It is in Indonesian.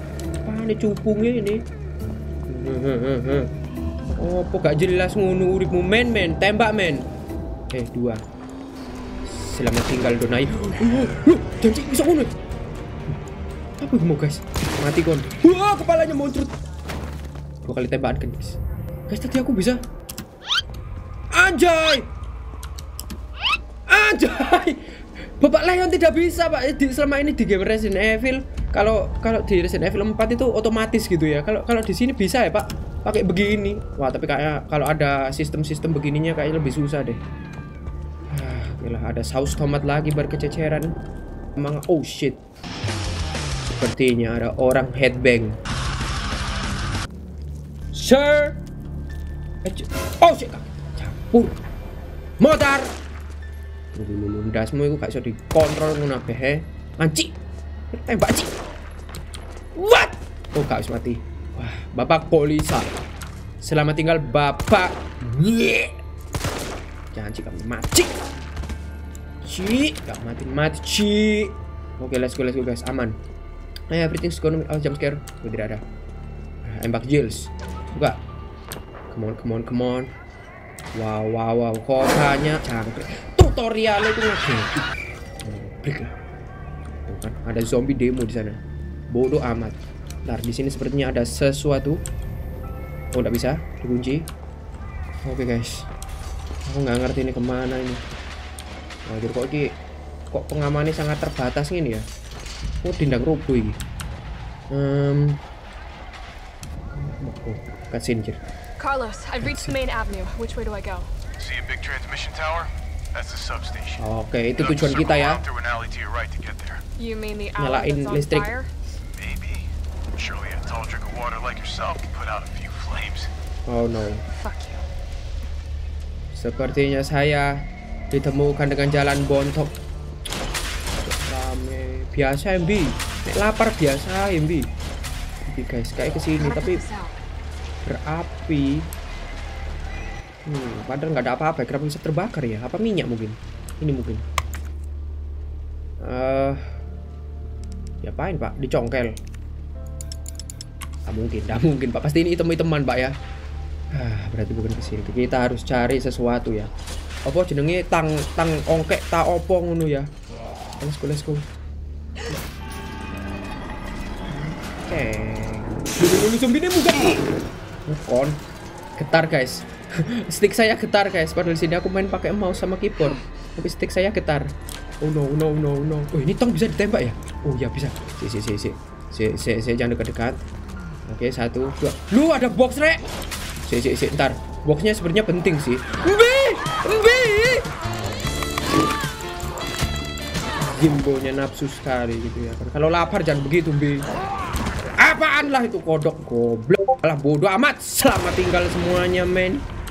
Apa nih cupungnya ini? Oh, kok gak jelas ngono uripmu men men, tembak men. Eh, dua. Selamat tinggal Donai. Janji bisa ngono. Apa mau guys? Mati kon. Wah, kepalanya muncrat. Dua kali tembakan kan guys. Guys, tadi aku bisa. Anjay! Anjay! Bapak Leon tidak bisa, Pak. Di, selama ini di game Resident Evil, kalau kalau di Resident Evil 4 itu otomatis gitu ya. Kalau kalau di sini bisa ya, Pak. Pakai begini. Wah, tapi kayak kalau ada sistem-sistem begininya kayaknya lebih susah deh. Ah, gila, ada saus tomat lagi berkececeran. Emang oh shit. Sepertinya ada orang headbang. Sir. Eh, Oh shit, campur. Motor. Lulu lulu ndasmu iku gak iso dikontrol ngono kabeh he. Anci. Tembak ci. What? Oh gak bisa mati. Wah, Bapak Polisa. Selamat tinggal Bapak. Jangan ci kamu mati. Ci, gak mati mati ci. Oke, let's go, let's go guys, aman. Eh, everything's gonna oh, jump scare. Oh, tidak ada. Ah, Embak Jills. Buka. Come on, come on, come on. Wow, wow, wow. Kotanya cangkrik. Tutorialnya itu ngegeki. Break lah. Tuh kan, ada zombie demo di sana. Bodoh amat. Ntar di sini sepertinya ada sesuatu. Oh, nggak bisa. Dikunci. Oke guys. Aku nggak ngerti ini ke mana ini. Wajar kok ini kok pengamannya sangat terbatas ini ya. Oh, tindak rubuh ini. Hmm. Oh, cutscene jir. Carlos, I've reached the main avenue. Which way do I go? See a big transmission tower? That's the substation. Oke, itu tujuan kita ya. Nyalain listrik. fire? Maybe. Surely a tall drink of water like yourself can put out a few flames. Oh no. Fuck you. Sepertinya saya ditemukan dengan jalan bontok. Rame. Biasa MB. Nek lapar biasa MB. Jadi guys, kayak ke sini tapi berapi. Hmm, padahal nggak ada apa-apa. Kenapa bisa terbakar ya? Apa minyak mungkin? Ini mungkin. Eh, diapain pak? Dicongkel. Tak mungkin, tak mungkin pak. Pasti ini item-iteman pak ya. Ah, berarti bukan ke sini. Kita harus cari sesuatu ya. Apa jenenge tang tang ongkek tak opo ngono ya. Let's go, let's go. Oke. Dulu zombie ini bukan. Bukan. Getar guys. stick saya getar guys. Padahal sini aku main pakai mouse sama keyboard. Tapi stick saya getar. Oh no, no, no, no. Oh ini tong bisa ditembak ya? Oh ya bisa. Si, si, si, si. Si, si, si, jangan dekat-dekat. Oke, satu, dua. Lu ada box rek. Si, si, si, ntar. Boxnya sebenarnya penting sih. Mbi, mbi. Jimbonya nafsu sekali gitu ya. Kalau lapar jangan begitu, Mbi. Apaan lah itu kodok goblok lah bodoh amat. Selamat tinggal semuanya, men.